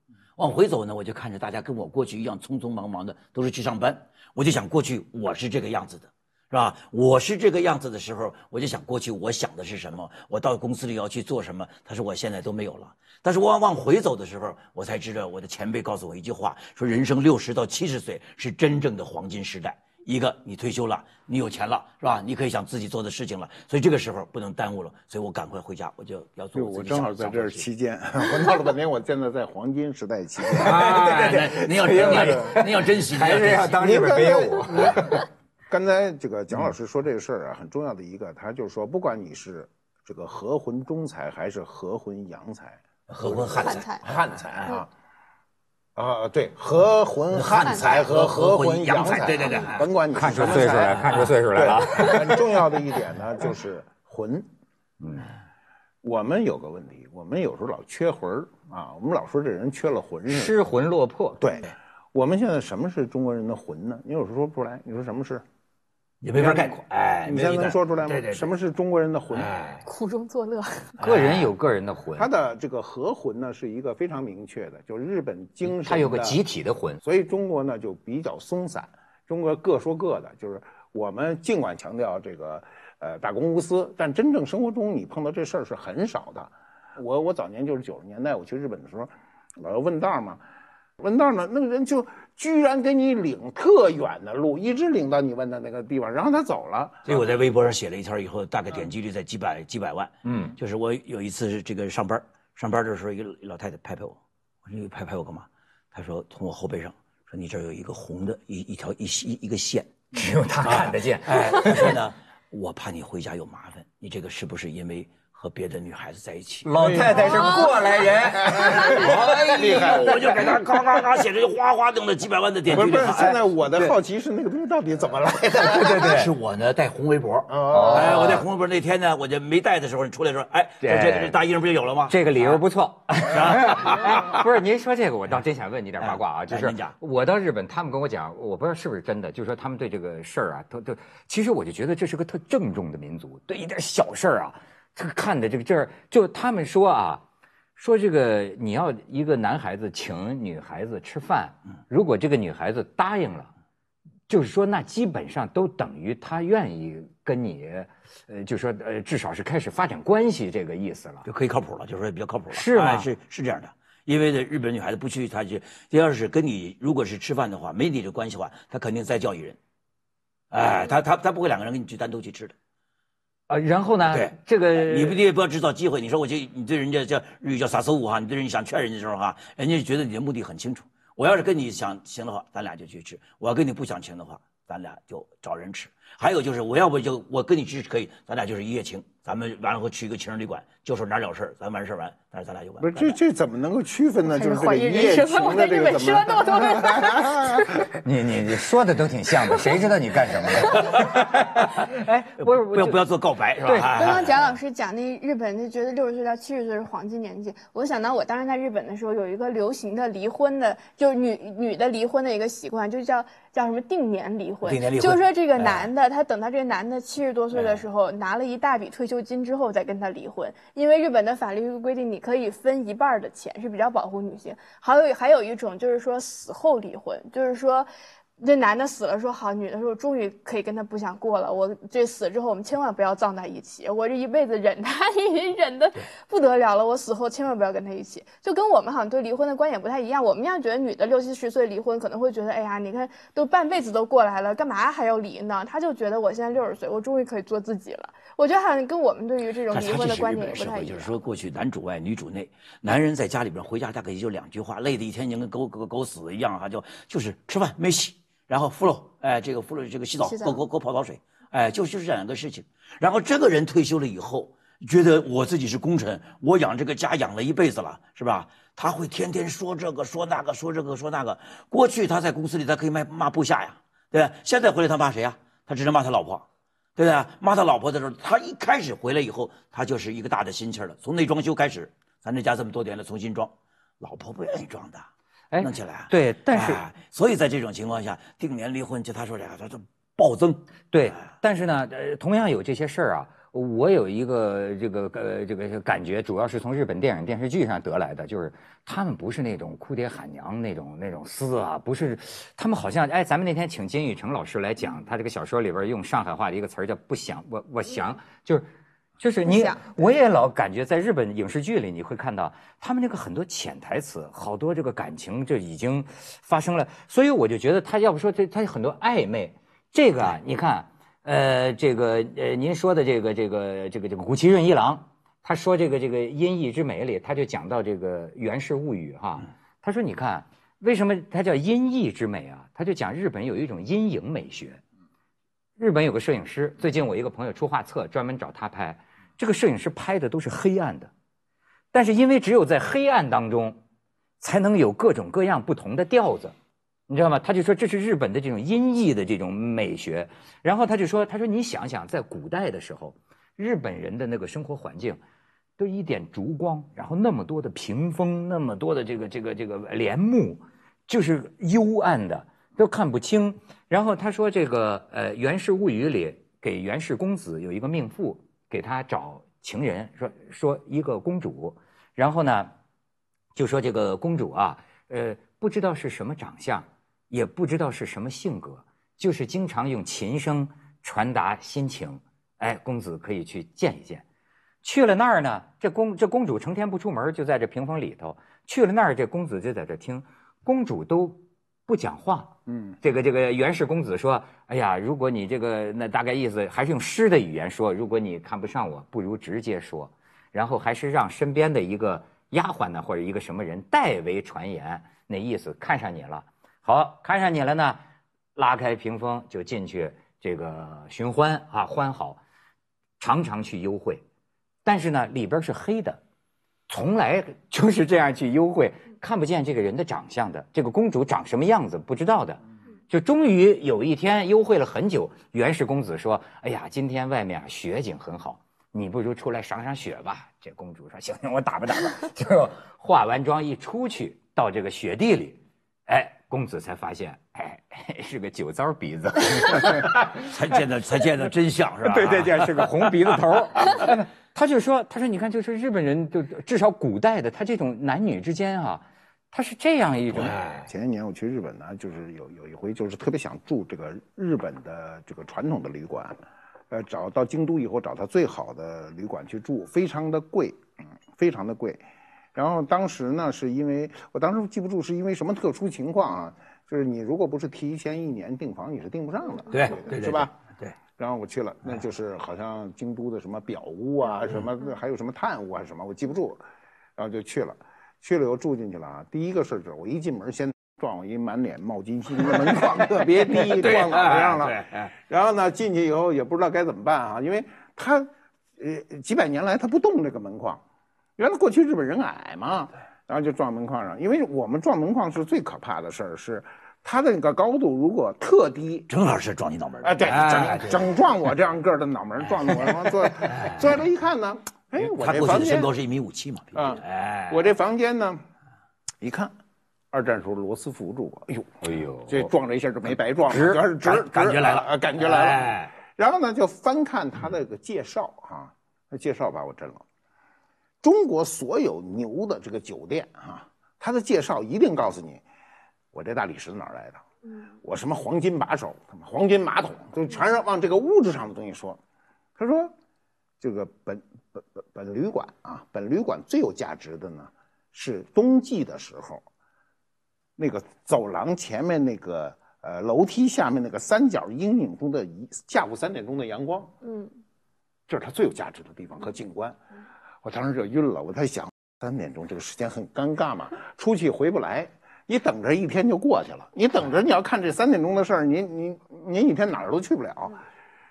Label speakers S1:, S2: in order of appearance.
S1: 往回走呢，我就看着大家跟我过去一样匆匆忙忙的，都是去上班。我就想过去我是这个样子的，是吧？我是这个样子的时候，我就想过去我想的是什么？我到公司里要去做什么？他说我现在都没有了。但是我往回走的时候，我才知道我的前辈告诉我一句话：说人生六十到七十岁是真正的黄金时代。一个你退休了，你有钱了，是吧？你可以想自己做的事情了，所以这个时候不能耽误了。所以我赶快回家，我就要做
S2: 就
S1: 我
S2: 正好在这期间，我闹了半天，我现在在黄金时代期间。
S1: 对对对，您要您要您要珍惜，
S3: 还是要当日本编舞。
S2: 刚才这个蒋老师说这个事儿啊，很重要的一个，他就是说，不管你是这个合魂中财还是合魂洋财，
S1: 合婚汉
S4: 汉
S1: 才
S4: 才，
S2: 汉财啊。啊，对，合魂汉财和合魂洋财，
S1: 对对对
S2: 甭管你
S3: 看出
S2: 什么
S3: 岁数来，看出岁数来了。
S2: 很重要的一点呢，就是魂。嗯，我们有个问题，我们有时候老缺魂儿啊，我们老说这人缺了魂。
S3: 失魂落魄。
S2: 对，我们现在什么是中国人的魂呢？你有时候说不出来，你说什么是？
S1: 也没法概括。哎，
S2: 你现在能说出来吗？
S1: 对对对，
S2: 什么是中国人的魂？
S4: 苦中作乐。
S3: 个人有个人的魂，
S2: 他的这个和魂呢，是一个非常明确的，就是日本精神。
S3: 他有个集，体的魂。
S2: 所以中国呢就比较松散，中国各说各的，就是我们尽管强调这个呃大公无私，但真正生活中你碰到这事儿是很少的。我我早年就是九十年代我去日本的时候，老要问道嘛，问道呢，那个人就居然给你领特远的路，一直领到你问的那个地方，然后他走了。
S1: 所以我在微博上写了一条以后，大概点击率在几百几百万。嗯，就是我有一次是这个上班，上班的时候，一个老太太拍拍我，我说你拍拍我干嘛？她说从我后背上说你这儿有一个红的一一条一一一个线，
S3: 只有她看得见。
S1: 哎，她说呢，我怕你回家有麻烦，你这个是不是因为和别的女孩子在一起？
S3: 老太太是过来人，
S1: 哎厉害！我就给她咔咔咔写着，就哗哗弄了几百万的点击率
S2: 不是不是，。现在我的好奇是那个东西到底怎么来的？
S1: 对对对，是我呢带红围脖。
S2: 哦
S1: 哎，我带红围脖那天呢，我就没带的时候，你出来说，哎，这这这大衣上不就有了吗？
S3: 这个理由不错。不是您说这个，我倒真想问你点八卦啊，就是我到日本，他们跟我讲，我不知道是不是真的，就是说他们对这个事儿啊，都都，其实我就觉得这是个特郑重的民族，对一点小事儿啊，这个看的这个劲儿，就他们说啊。说这个你要一个男孩子请女孩子吃饭，如果这个女孩子答应了，就是说那基本上都等于她愿意跟你，呃，就说呃至少是开始发展关系这个意思了。
S1: 就可以靠谱了，就说比较靠谱了。
S3: 是吗
S1: 哎是是这样的，因为呢，日本女孩子不去，她就这要是跟你如果是吃饭的话，没你的关系的话，她肯定再叫一人。哎，她她她不会两个人跟你去单独去吃的。
S3: 啊，然后呢？
S1: 对
S3: 这个
S1: 你不也不要制造机会。你说我就你对人家叫日语叫撒搜五哈，你对人家想劝人家的时候哈，人家就觉得你的目的很清楚。我要是跟你想行的话，咱俩就去吃；我要跟你不想行的话，咱俩就找人吃。还有就是，我要不就我跟你去可以，咱俩就是一夜情，咱们完了后去一个情人旅馆，就说哪儿有事儿，咱完事儿完，但是咱俩就完。
S2: 不是这这怎么能够区分呢？就是这
S4: 怀疑
S2: 个一夜
S4: 人生了，我在
S2: 情的这
S4: 日本说
S2: 个怎么？
S4: 那么多。
S3: 你你你说的都挺像的，谁知道你干什么了？哎，不是
S1: 不要不要做告白是吧？
S4: 刚刚贾老师讲那日本就觉得六十岁到七十岁是黄金年纪，我想到我当时在日本的时候，有一个流行的离婚的，就是女女的离婚的一个习惯，就叫叫什么定年离婚。
S1: 定年离婚
S4: 就是说这个
S1: 哎
S4: 男的，他等她这个男的七十多岁的时候，拿了一大笔退休金之后再跟他离婚，因为日本的法律规定你可以分一半的钱，是比较保护女性。还有还有一种就是说死后离婚，就是说。这男的死了，说好，女的说终于可以跟他不想过了。我这死之后，我们千万不要葬在一起。我这一辈子忍 他，已经忍的不得了了。我死后千万不要跟他一起。就跟我们好像对离婚的观点不太一样。我们要觉得女的六七十岁离婚，可能会觉得，哎呀，你看都半辈子都过来了，干嘛还要离呢？他就觉得我现在六十岁，我终于可以做自己了。我觉得好像跟我们对于这种离婚的观点也不太一
S1: 社会，就是。说过去男主外女主内，男人在家里边回家大概也就两句话，累得一天就跟狗狗狗死一样哈，就就是吃饭没洗，然后敷了，哎，这个敷了这个洗澡，给我给我给泡澡水，哎，就就是这两个事情。然后这个人退休了以后，觉得我自己是功臣，我养这个家养了一辈子了，是吧？他会天天说这个说那个说这个说那个。过去他在公司里他可以骂骂部下呀，对吧？现在回来他骂谁呀？他只能骂他老婆。对不对？骂他老婆的时候，他一开始回来以后，他就是一个大的心气儿了。从内装修开始，咱这家这么多年了，重新装，老婆不愿意装的，
S3: 哎
S1: 弄起来。
S3: 对，但是
S1: 哎所以在这种情况下，定年离婚，就他说这个，他这暴增。
S3: 对，但是呢，呃，同样有这些事儿啊，我有一个这个呃这个感觉，主要是从日本电影电视剧上得来的，就是他们不是那种哭爹喊娘那种那种撕啊，不是，他们好像哎，咱们那天请金宇成老师来讲，他这个小说里边用上海话的一个词儿叫“不想”，我我想就是。就是你，我也老感觉在日本影视剧里，你会看到他们那个很多潜台词，好多这个感情就已经发生了，所以我就觉得他要不说这他有很多暧昧，这个啊，你看，呃，这个呃，您说的这个这个这个这个古奇润一郎，他说这个这个《音译之美》里，他就讲到这个《源氏物语》哈，他说你看为什么它叫音译之美啊？他就讲日本有一种阴影美学，日本有个摄影师，最近我一个朋友出画册，专门找他拍，这个摄影师拍的都是黑暗的，但是因为只有在黑暗当中，才能有各种各样不同的调子。你知道吗？他就说这是日本的这种音译的这种美学，然后他就说，他说你想想，在古代的时候，日本人的那个生活环境，都一点烛光，然后那么多的屏风，那么多的这个这个这个帘幕，就是幽暗的，都看不清。然后他说这个呃《源氏物语》里给源氏公子有一个命妇，给他找情人，说说一个公主，然后呢，就说这个公主啊，呃，不知道是什么长相。也不知道是什么性格，就是经常用琴声传达心情。哎，公子可以去见一见。去了那儿呢，这公这公主成天不出门，就在这屏风里头。去了那儿，这公子就在这听，公主都不讲话。
S2: 嗯，
S3: 这个这个源氏公子说：“哎呀，如果你这个那大概意思还是用诗的语言说，如果你看不上我，不如直接说。然后还是让身边的一个丫鬟呢，或者一个什么人代为传言，那意思看上你了。”好，看上你了呢，拉开屏风就进去这个寻欢啊，欢好，常常去幽会，但是呢里边是黑的，从来就是这样去幽会，看不见这个人的长相的，这个公主长什么样子不知道的，就终于有一天幽会了很久，元氏公子说：“哎呀，今天外面啊雪景很好，你不如出来赏赏雪吧。”这公主说：“行行，我打吧打吧。”结果化完妆一出去，到这个雪地里，哎。公子才发现，哎，是个酒糟鼻子，
S1: 才见到才见到真相是吧？
S3: 对对对，是个红鼻子头。他就说，他说你看，就是日本人，就至少古代的，他这种男女之间啊，他是这样一种。
S2: 前些年我去日本呢，就是有有一回，就是特别想住这个日本的这个传统的旅馆，呃，找到京都以后找他最好的旅馆去住，非常的贵，嗯，非常的贵。然后当时呢，是因为我当时记不住是因为什么特殊情况啊？就是你如果不是提前一年订房，你是订不上的，
S1: 对对
S2: 是吧？
S1: 对。
S2: 然后我去了，那就是好像京都的什么表屋啊，什么还有什么炭屋啊什么，我记不住，然后就去了，去了以后住进去了啊。第一个事就是我一进门先撞我一满脸冒金星的门框特别低，撞脑袋上了。然后呢进去以后也不知道该怎么办啊，因为他。呃几百年来他不动这个门框，原来过去日本人矮嘛，然后就撞门框上，因为我们撞门框是最可怕的事儿，是它的那个高度如果特低，
S1: 正好是撞你脑门儿
S2: 啊，对，
S1: 哎
S2: 整整撞我这样个儿的脑门儿撞的我，然后坐坐下来一看呢，哎，我这房间
S1: 身高是一米五七嘛，
S2: 啊，
S1: 哎，
S2: 我这房间呢，一看，二战时候罗斯福住过，哎呦，
S3: 哎呦，
S2: 这撞了一下就没白撞，
S1: 直
S2: 主要是直
S1: 感感觉来了
S2: 啊，感觉来了。
S1: 哎
S2: 然后呢，就翻看他那个介绍啊，那介绍把我震了。中国所有牛的这个酒店啊，他的介绍一定告诉你，我这大理石哪儿来的？我什么黄金把手，黄金马桶，就全是往这个物质上的东西说。他说，这个本本本本旅馆啊，本旅馆最有价值的呢，是冬季的时候，那个走廊前面那个呃楼梯下面那个三角阴影中的一下午三点钟的阳光，
S4: 嗯，
S2: 这是它最有价值的地方和景观。我当时就晕了，我在想，三点钟这个时间很尴尬嘛，出去回不来，你等着一天就过去了。你等着你要看这三点钟的事儿，你你你一天哪儿都去不了。